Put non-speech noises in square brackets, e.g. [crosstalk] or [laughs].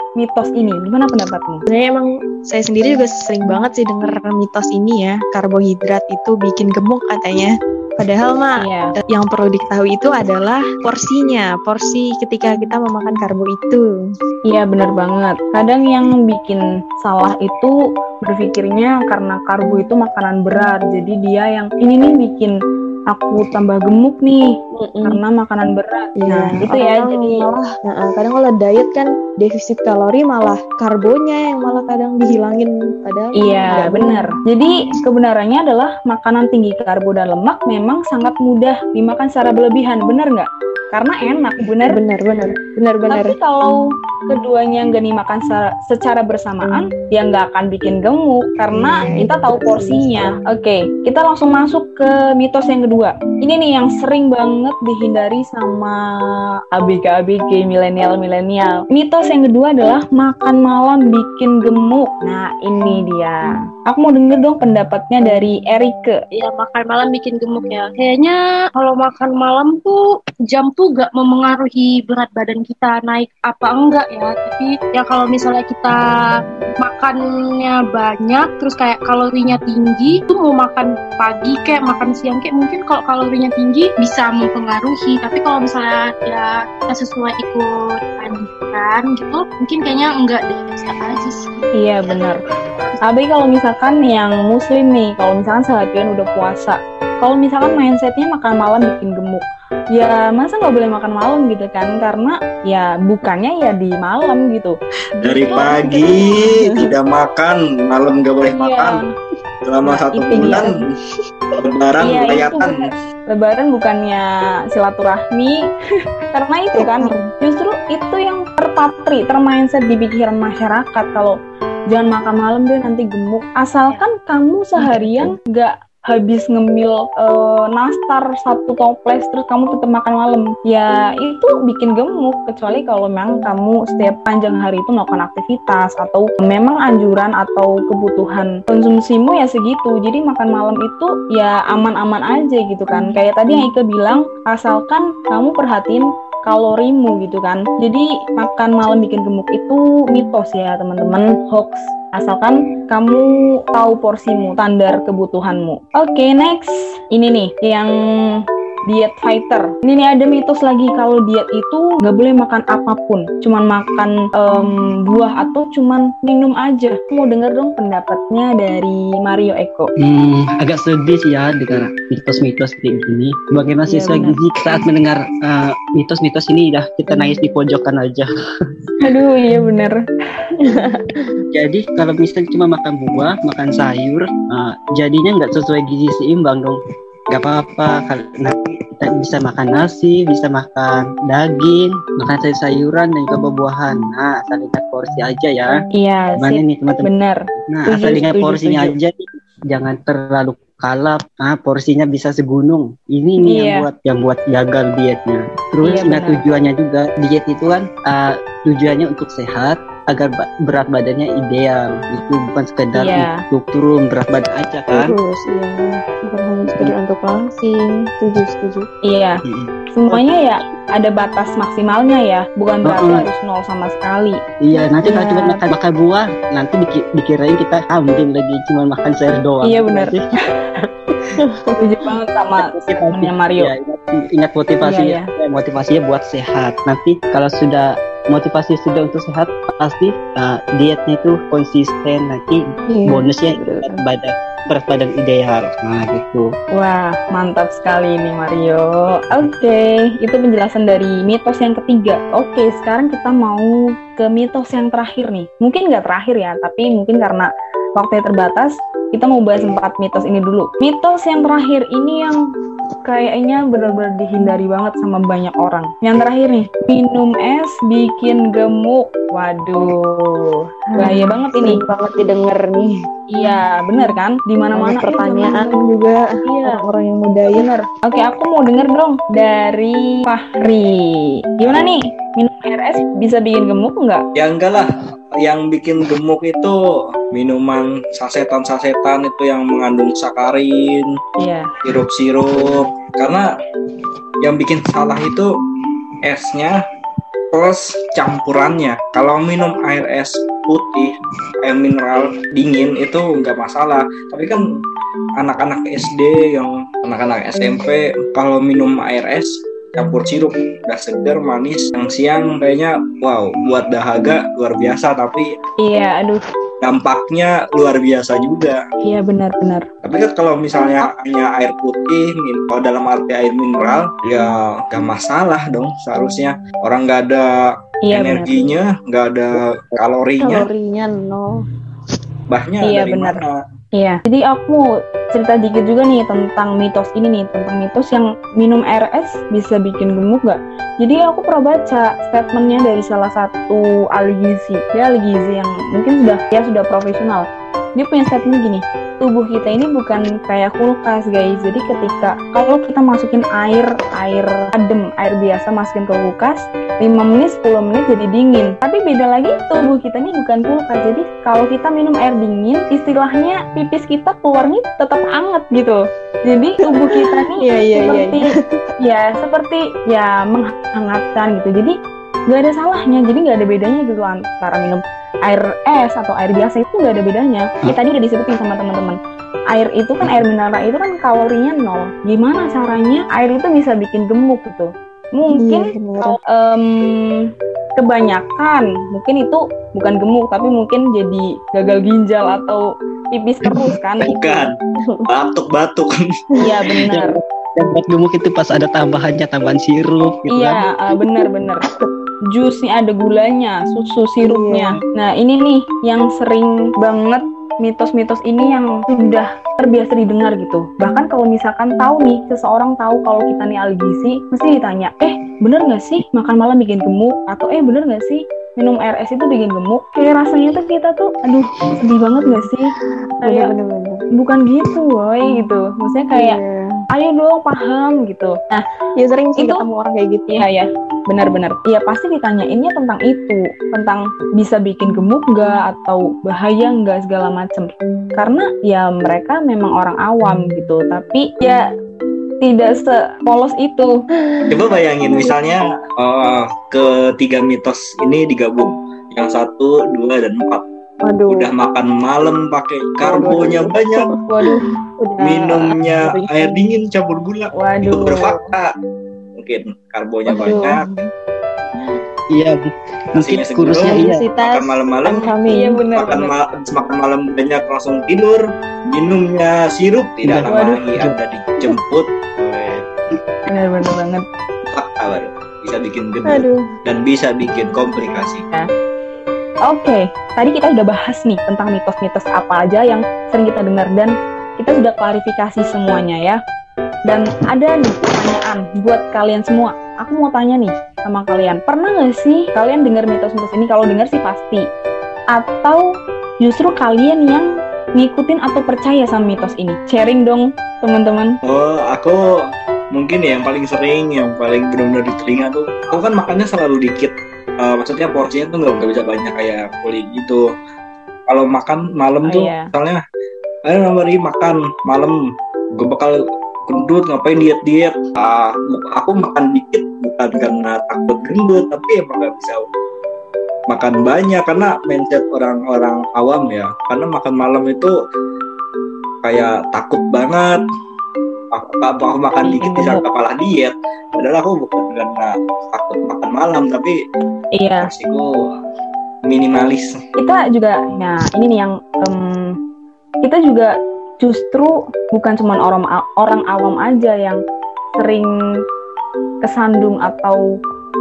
mitos ini? Gimana pendapatmu? Sebenarnya emang saya sendiri juga sering banget sih denger mitos ini ya, karbohidrat itu bikin gemuk katanya. Padahal mah Iya. yang perlu diketahui itu adalah porsinya, porsi ketika kita memakan karbo itu. Iya bener banget. Kadang yang bikin salah itu berpikirnya karena karbo itu makanan berat. Jadi dia yang ini nih bikin aku tambah gemuk nih karena makanan berat. Iya, Nah itu ya jadi malah, nah, kadang kalau diet kan defisit kalori malah karbonya yang malah kadang dihilangin padahal Iya nggak benar. Jadi kebenarannya adalah makanan tinggi karbo dan lemak memang sangat mudah dimakan secara berlebihan. Bener nggak? Karena enak, bener. benar benar benar benar Tapi kalau keduanya nggak dimakan secara, secara bersamaan, ya nggak akan bikin gemuk karena kita tahu porsinya. Oke, kita langsung masuk ke mitos yang kedua. Ini nih yang sering banget dihindari sama ABG-ABG milenial-milenial. Mitos yang kedua adalah makan malam bikin gemuk. Nah, ini dia. Aku mau denger dong pendapatnya dari Erike. Ya makan malam bikin gemuk ya. Kayaknya kalau makan malam tuh jam tuh gak memengaruhi berat badan kita naik apa enggak ya. Tapi ya kalau misalnya kita makannya banyak terus kayak kalorinya tinggi tuh mau makan pagi kayak makan siang kayak mungkin kalau kalorinya tinggi bisa mempengaruhi. Tapi kalau misalnya ya sesuai ikut anjuran gitu mungkin kayaknya enggak deh bisa aja sih. Iya benar. Tapi kalau misalkan yang muslim nih, kalau misalkan seharian udah puasa, kalau misalkan mindsetnya makan malam bikin gemuk, ya masa nggak boleh makan malam gitu kan? Karena ya bukannya ya di malam gitu. Dari Justru pagi tidak makan, malam nggak boleh Iya. makan. Selama Nah, satu bulan, lebaran, Iya, benar. Lebaran bukannya silaturahmi, [laughs] karena itu kan justru itu yang terpatri, termindset di pikiran masyarakat kalau jangan makan malam deh nanti gemuk. Asalkan kamu seharian nggak habis ngemil eh, nastar satu toples terus kamu tetap makan malam. Ya itu bikin gemuk kecuali kalau memang kamu setiap panjang hari itu melakukan aktivitas atau memang anjuran atau kebutuhan konsumsimu ya segitu. Jadi makan malam itu ya aman-aman aja gitu kan. Kayak tadi yang Ike bilang asalkan kamu perhatiin kalorimu gitu kan. Jadi makan malam bikin gemuk itu mitos ya teman-teman. Hoax asalkan kamu tahu porsimu standar kebutuhanmu oke next ini nih yang diet fighter. Ini nih ada mitos lagi kalau diet itu nggak boleh makan apa pun, cuman makan em, buah atau cuman minum aja. Aku Mau denger dong pendapatnya dari Mario Eko. Hmm, agak sedih sih ya dengan mitos-mitos kayak gini. Sebagai mahasiswa benar. gizi saat mendengar uh, mitos-mitos ini dah kita nangis di pojokan aja. Aduh iya bener. [laughs] Jadi kalau misalnya cuma makan buah, makan sayur, uh, jadinya nggak sesuai gizi seimbang dong. Gak apa-apa, kalau nanti kita bisa makan nasi, bisa makan daging, makan sayur-sayuran dan juga buah-buahan. Nah, asal ingat porsi aja ya. Iya sip, nih teman-teman? bener. Nah, Setuju, asal ingat setuju, porsinya setuju. aja, jangan terlalu kalap. Ah, porsinya bisa segunung. Ini nih yang Iya. buat yang buat gagal dietnya. Terus Iya, benar. tujuannya juga diet itu kan ah, tujuannya untuk sehat agar ba- berat badannya ideal. Itu bukan sekedar Iya. untuk turun berat badan aja kan. terus ya bukan hanya sekedar untuk langsing setuju setuju Iya, Mm-mm. semuanya ya ada batas maksimalnya ya, bukan berarti Mm-mm. harus nol sama sekali. Iya, nanti kalau Iya. cuma makan makan buah, nanti diki- dikirain kita hamil lagi cuma makan sayur doang. Iya, benar. Nanti- Setuju banget sama statementnya Mario. Iya, ingat, ingat motivasinya, Iya, motivasinya buat sehat. Nanti kalau sudah motivasi sudah untuk sehat pasti uh, dietnya itu konsisten nanti yeah. bonusnya badan berat badan ideal nah gitu. Wah mantap sekali ini Mario. Oke okay, itu penjelasan dari mitos yang ketiga. Oke okay, sekarang kita mau ke mitos yang terakhir nih. Mungkin nggak terakhir ya tapi mungkin karena waktunya terbatas kita mau bahas empat mitos ini dulu mitos yang terakhir ini yang kayaknya benar-benar dihindari banget sama banyak orang. Yang terakhir nih, minum es bikin gemuk. Waduh, bahaya banget ini. banget didengar nih. Iya, bener kan? Di mana-mana pertanyaan juga. Iya, orang yang muda bener. Oke, aku mau denger dong dari Fahri. Gimana nih? Minum air es bisa bikin gemuk nggak? Ya enggak lah yang bikin gemuk itu minuman sasetan-sasetan itu yang mengandung sakarin, yeah. sirup-sirup. Karena yang bikin salah itu esnya plus campurannya. Kalau minum air es putih, air mineral dingin itu nggak masalah. Tapi kan anak-anak SD yang anak-anak SMP kalau minum air es campur sirup udah segar manis yang siang kayaknya wow buat dahaga luar biasa tapi iya aduh. dampaknya luar biasa juga. Iya benar-benar tapi kan kalau misalnya hanya air putih kalau dalam arti air mineral ya gak masalah dong seharusnya. Orang nggak ada iya, energinya nggak ada kalorinya. Kalorinya no. Bahnya iya, dari benar. mana? Iya, jadi aku cerita dikit juga nih tentang mitos ini nih, tentang mitos yang minum RS bisa bikin gemuk gak? Jadi aku pernah baca statementnya dari salah satu ahli gizi, ya ahli gizi yang mungkin sudah ya sudah profesional. Dia punya statement gini, tubuh kita ini bukan kayak kulkas guys. Jadi ketika kalau kita masukin air, air adem, air biasa masukin ke kulkas, 5 menit, 10 menit jadi dingin. Tapi beda lagi tubuh kita ini bukan kulkas. Jadi kalau kita minum air dingin, istilahnya pipis kita keluarnya tetap anget gitu. Jadi tubuh kita nih yeah, yeah, seperti yeah, [laughs] yeah. ya seperti ya menghangatkan gitu. Jadi nggak ada salahnya. Jadi nggak ada bedanya gitu antara minum air es atau air biasa itu nggak ada bedanya. Ya tadi udah disebutin sama teman-teman. Air itu kan air mineral itu kan kalorinya nol. Gimana caranya air itu bisa bikin gemuk gitu? Mungkin iya, kalau um, kebanyakan mungkin itu bukan gemuk tapi mungkin jadi gagal ginjal atau pipis terus kan? Bukan. Batuk-batuk. Iya benar. [laughs] Yang buat gemuk itu pas ada tambahannya tambahan sirup gitu Iya, kan? uh, benar-benar jusnya ada gulanya, susu sirupnya. Iya. Nah, ini nih yang sering banget mitos-mitos ini yang sudah terbiasa didengar gitu. Bahkan kalau misalkan tahu nih, seseorang tahu kalau kita nih alergisi, mesti ditanya, eh bener nggak sih makan malam bikin gemuk? Atau eh bener nggak sih minum RS itu bikin gemuk. Kayak rasanya tuh kita tuh aduh sedih banget gak sih? Kayak bener, bener, bukan gitu woi gitu. Maksudnya kayak yeah. ayo dong paham gitu. Nah ya sering sih itu, ketemu orang kayak gitu. Ya ya benar-benar iya pasti ditanyainnya tentang itu. Tentang bisa bikin gemuk nggak atau bahaya nggak segala macem. Karena ya mereka memang orang awam gitu. Tapi ya tidak sepolos itu. Coba bayangin misalnya uh, ketiga mitos ini digabung, yang satu, dua, dan empat. Waduh. Udah makan malam pakai karbonya Waduh. banyak. Waduh. Udah. Minumnya air dingin campur gula. Waduh. Itu berfakta. Mungkin karbonya Waduh. banyak. Iya, mungkin kurusnya iya. Makan malam-malam, kami. Iya, benar, makan, benar. Ma makan malam banyak langsung tidur. Minumnya sirup tidak lama lagi ada dijemput benar-benar banget fakta baru bisa bikin gendut dan bisa bikin komplikasi ya. Oke, okay. tadi kita udah bahas nih tentang mitos-mitos apa aja yang sering kita dengar dan kita sudah klarifikasi semuanya ya. Dan ada nih pertanyaan buat kalian semua. Aku mau tanya nih sama kalian, pernah nggak sih kalian dengar mitos-mitos ini? Kalau dengar sih pasti. Atau justru kalian yang ngikutin atau percaya sama mitos ini? Sharing dong, teman-teman. Oh, aku mungkin ya yang paling sering yang paling benar-benar di telinga tuh aku kan makannya selalu dikit uh, maksudnya porsinya tuh nggak bisa banyak kayak kulit gitu kalau makan malam oh, tuh iya. misalnya ayo nambah makan malam gue bakal gendut ngapain diet diet uh, aku makan dikit bukan karena takut gendut tapi emang nggak bisa makan banyak karena mindset orang-orang awam ya. Karena makan malam itu kayak takut banget. Aku, aku makan dikit bisa kepala diet. Padahal aku bukan karena takut makan malam tapi iya. resiko minimalis. Kita juga nah ini nih yang um, kita juga justru bukan cuma orang orang awam aja yang sering kesandung atau